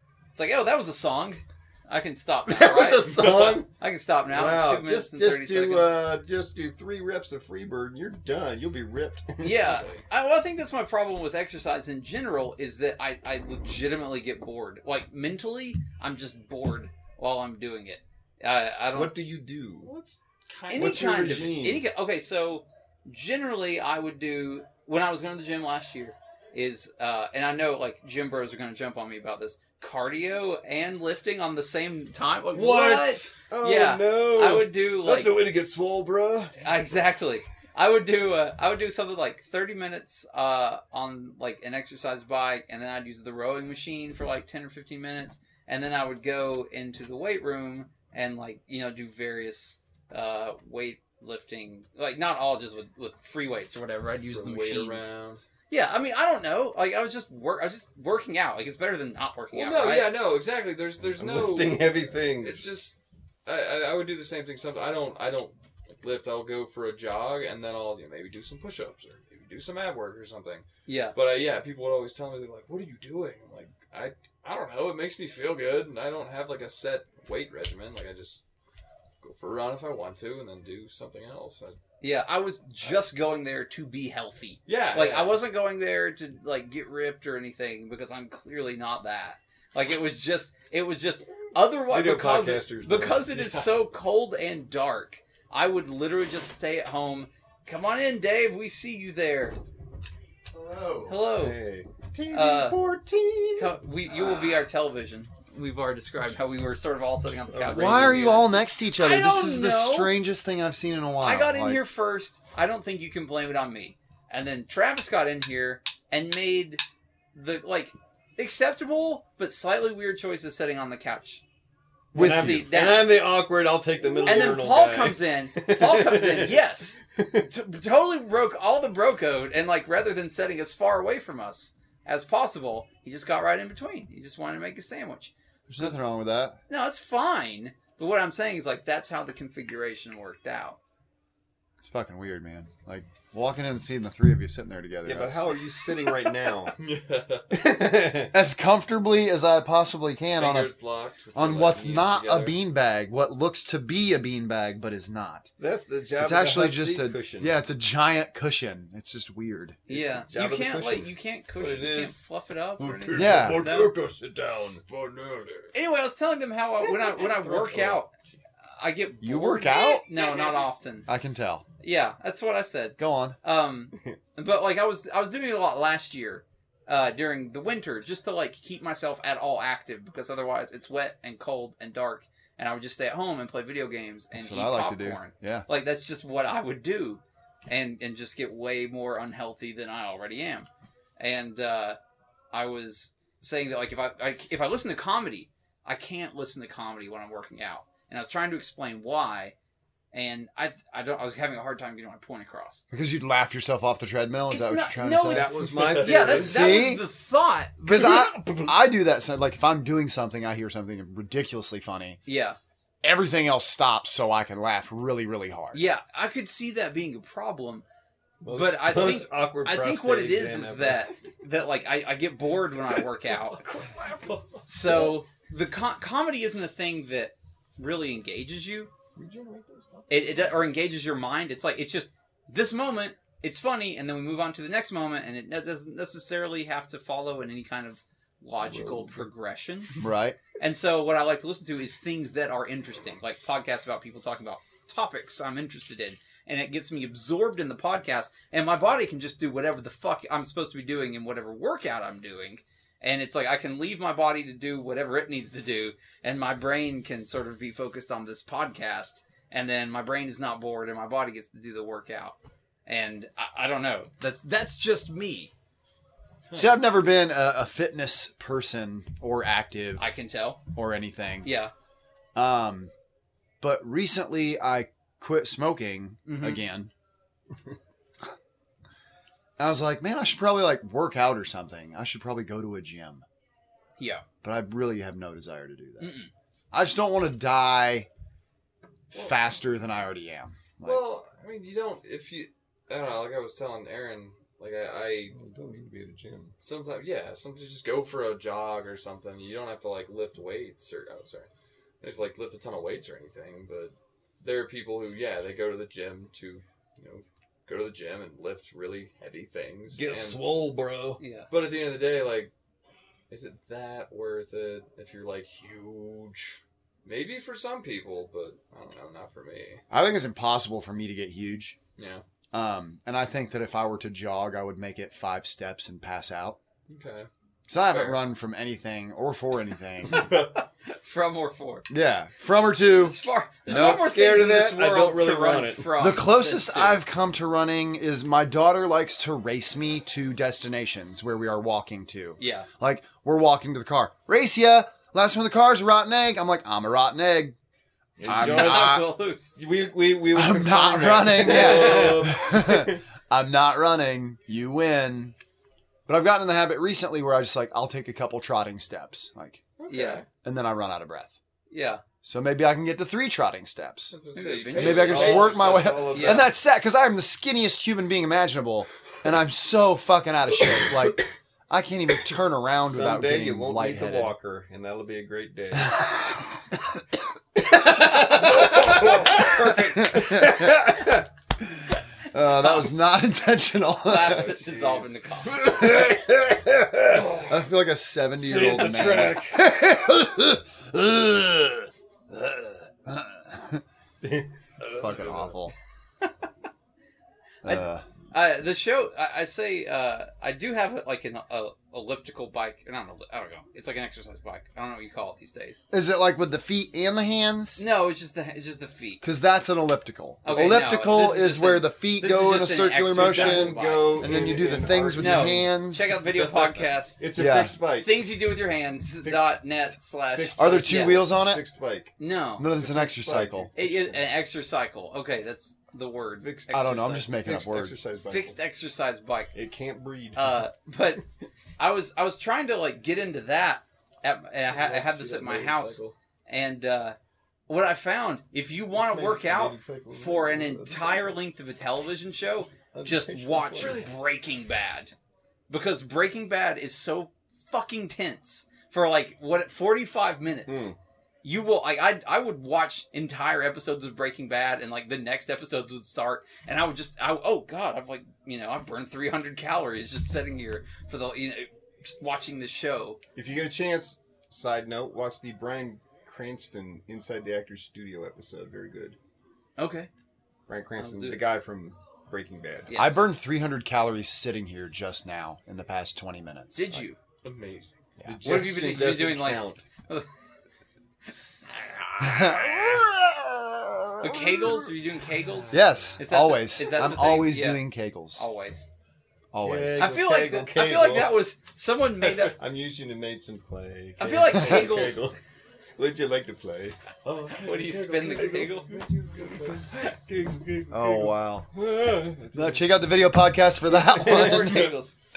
It's like, oh, that was a song. I can stop now. that right? was a song. I can stop now. wow, Two minutes just and just thirty do seconds. uh, just do three reps of Freebird and you're done. You'll be ripped. yeah. I, well, I think that's my problem with exercise in general is that I, I legitimately get bored. Like mentally, I'm just bored while I'm doing it. I, I don't. what do you do? What's any kind What's your kind of regime? any ki- okay so generally i would do when i was going to the gym last year is uh and i know like gym bros are going to jump on me about this cardio and lifting on the same time Like, Oh Yeah, no, i would do like that's the way to get swole, bruh. exactly i would do uh, i would do something like 30 minutes uh on like an exercise bike and then i'd use the rowing machine for like 10 or 15 minutes and then i would go into the weight room and like you know do various uh, weightlifting, like not all just with, with free weights or whatever. I'd use the Throw weight machines. around. Yeah, I mean I don't know. Like I was just work, I was just working out. Like it's better than not working Well, out. no, right? yeah, no, exactly. There's there's I'm no lifting heavy It's things. just I, I I would do the same thing. Sometimes I don't I don't lift. I'll go for a jog and then I'll you know, maybe do some push ups or maybe do some ab work or something. yeah, But uh, yeah, people would always tell me they're like, "What are you doing?" I'm like, I I don't know. It makes me feel good, and I don't have like a set weight regimen. Like I just go for a run if I want to, and then do something else. I, yeah. I was just going there to be healthy. yeah, like yeah. i wasn't going there to like get ripped or anything because i'm clearly not that like it was just it was just otherwise Video because it, podcasters. know. because it is so cold and dark i would literally just stay at home come on in dave we see you there Hello. Hello. Hey. TV Uh, 14. come, we, you will be our television we've already described how we were sort of all sitting on the couch Why are you all next to each other? I This don't is know. the strangest thing I've seen in a while. i got in Like, here first i don't think you can blame it on me and then travis got in here and made the like acceptable but slightly weird choice of sitting on the couch with and I'm- you. See, that- And I'm the awkward. I'll take the middle. and then urinal Paul guy. comes in. Paul comes in. Yes, T- totally broke all the bro code, and like rather than setting as far away from us as possible, he just got right in between. He just wanted to make a sandwich. There's nothing wrong with that. No, it's fine. But what I'm saying is like that's how the configuration worked out. It's fucking weird, man. Like walking in and seeing the three of you sitting there together. Yeah, but that's- how are you sitting right now? as comfortably as I possibly can on a Fingers locked with your, on like, what's knees not together. a beanbag, what looks to be a beanbag but is not. That's the job. it's of the actually hot just seat a cushion. yeah, it's a giant cushion. It's just weird. yeah, the you job of the can't cushion. like you can't what cushion, it you can't is. fluff it up. Or anything. Yeah. No. sit down for nearly. Anyway, I was telling them how I, when I when I work out, I get You bored. work out? No, not often. I can tell. Yeah, that's what I said. Go on. Um, but like I was, I was doing it a lot last year uh, during the winter, just to like keep myself at all active because otherwise it's wet and cold and dark, and I would just stay at home and play video games and That's eat what I like popcorn. to do. Yeah. Like that's just what I would do, and and just get way more unhealthy than I already am. And uh, I was saying that like if I, I if I listen to comedy, I can't listen to comedy when I'm working out, and I was trying to explain why. And I, I don't. I was having a hard time getting my point across. Because you'd laugh yourself off the treadmill. Is It's that what not- you're trying no, to it's- say? That was my theory. Yeah, that's, that See? was the thought. Because I I do that. so, Like if I'm doing something, I hear something ridiculously funny. Yeah, Everything else stops, so I can laugh really, really hard. yeah, I could see that being a problem. Most- but I most think- awkward. I think what it prostate is exam is ever. that that like I, I get bored when I work out. So the co- comedy isn't a thing that really engages you. It, it or engages your mind. It's like it's just this moment. It's funny, and then we move on to the next moment, and it ne- doesn't necessarily have to follow in any kind of logical progression. Right. And so what I like to listen to is things that are interesting, like podcasts about people talking about topics I'm interested in. And it gets me absorbed in the podcast, and my body can just do whatever the fuck I'm supposed to be doing in whatever workout I'm doing. And it's like I can leave my body to do whatever it needs to do, and my brain can sort of be focused on this podcast. And then my brain is not bored, and my body gets to do the workout. And I, I don't know. That's that's just me. See, I've never been a, a fitness person or active I can tell. or anything. Yeah. Um, but recently I quit smoking Mhm. again. I was like, man, I should probably like work out or something. I should probably go to a gym. Yeah. But I really have no desire to do that. Mm-mm. I just don't want to die faster than I already am. Like, well, I mean, you don't if you. I don't know. Like I was telling Aaron, like I, I You don't need to be at a gym. sometimes yeah sometimes just go for a jog or something you don't have to like lift weights or oh sorry there's like lift a ton of weights or anything but there are people who yeah they go to the gym to you know go to the gym and lift really heavy things Get and, swole, bro. Yeah. but at the end of the day like is it that worth it if you're like huge maybe for some people but i don't know not for me I think it's impossible for me to get huge. yeah Um, and I think that if I were to jog, I would make it five steps and pass out. okay Because I haven't Fair. run from anything or for anything. From or for. yeah, from or to. As far, there's No, far more scared things of in this that. I world don't really to run want it. from. The than closest to- I've come to running is my daughter likes to race me to destinations where we are walking to. Yeah. Like, we're walking to the car. Race ya! Last one of the cars, rotten egg. I'm like, I'm a rotten egg. I'm Enjoy not- Not loose. We we we. will I'm not confirm that. running. Whoops. Yeah. I'm not running. You win. But I've gotten in the habit recently where I just like I'll take a couple trotting steps, like, Okay. Yeah. and then I run out of breath. Yeah. So maybe I can get to three trotting steps, Maybe I can just work my way- All of Yeah. and that's sad because I am the skinniest human being imaginable, and I'm so fucking out of shape. Like I can't even turn around without Someday getting you won't need the lightheaded. walker, and that'll be a great day. Uh, that was not intentional. Laughs that jeez. dissolve into comments. I feel like a 70 year old Save the man. It's fucking awful. Uh, Uh, the show, I, I say, uh, I do have like an uh, elliptical bike. Not an, elli- I don't know. It's like an exercise bike. I don't know what you call it these days. is it like with the feet and the hands? No, it's just the it's just the feet. Because that's an elliptical. Okay, no, elliptical this is is, just where an- the feet this go is in a just an circular exercise motion, bike. Go and then you do the in things with our- No. your hands. Check out video podcast. It's a Yeah. fixed bike. Things you do with your hands. Fixed- dot net slash. fixed- Are there two Yeah. wheels on it? Fixed bike. No, No, it's an exercycle. it is an exercycle. Okay, that's the word. Fixed. I don't know, I'm exercise- just making up fixed words. Exercise bike. Fixed exercise bike. It can't breed. Uh, but I was I was trying to like get into that. At, and I, ha- I had this at my house, and uh, what I found, if you want to work out for an entire length of a television show, just watch Breaking Bad. Because Breaking Bad is so fucking tense for like what 45 minutes. Hmm. You will like I I would watch entire episodes of Breaking Bad and like the next episodes would start and I would just I oh god, I've like, you know, I've burned 300 calories just sitting here for the you know just watching this show. If you get a chance, side note, watch the Brian Cranston Inside the Actors Studio episode. Very good. Okay. Brian Cranston, do the it. guy from Breaking Bad. Yes. I burned 300 calories sitting here just now in the past 20 minutes. Did you? Amazing. The What have gesture you been- you've been doesn't doing, like- count. The Kegels? Are you doing Kegels? yes, Is that the- always. is that I'm the thing? always Yeah. doing kegels. Always. Always. Yeah. I Kegel, feel like Kegel, that, I feel like Kegel. that was someone made up I'm using to make some clay. I feel like Kegel, Kegels- Kegel. Would you like to play? Oh, What do you spin the Kegel? Oh, wow. wow. No, check out the video podcast for that They were one. Kegels.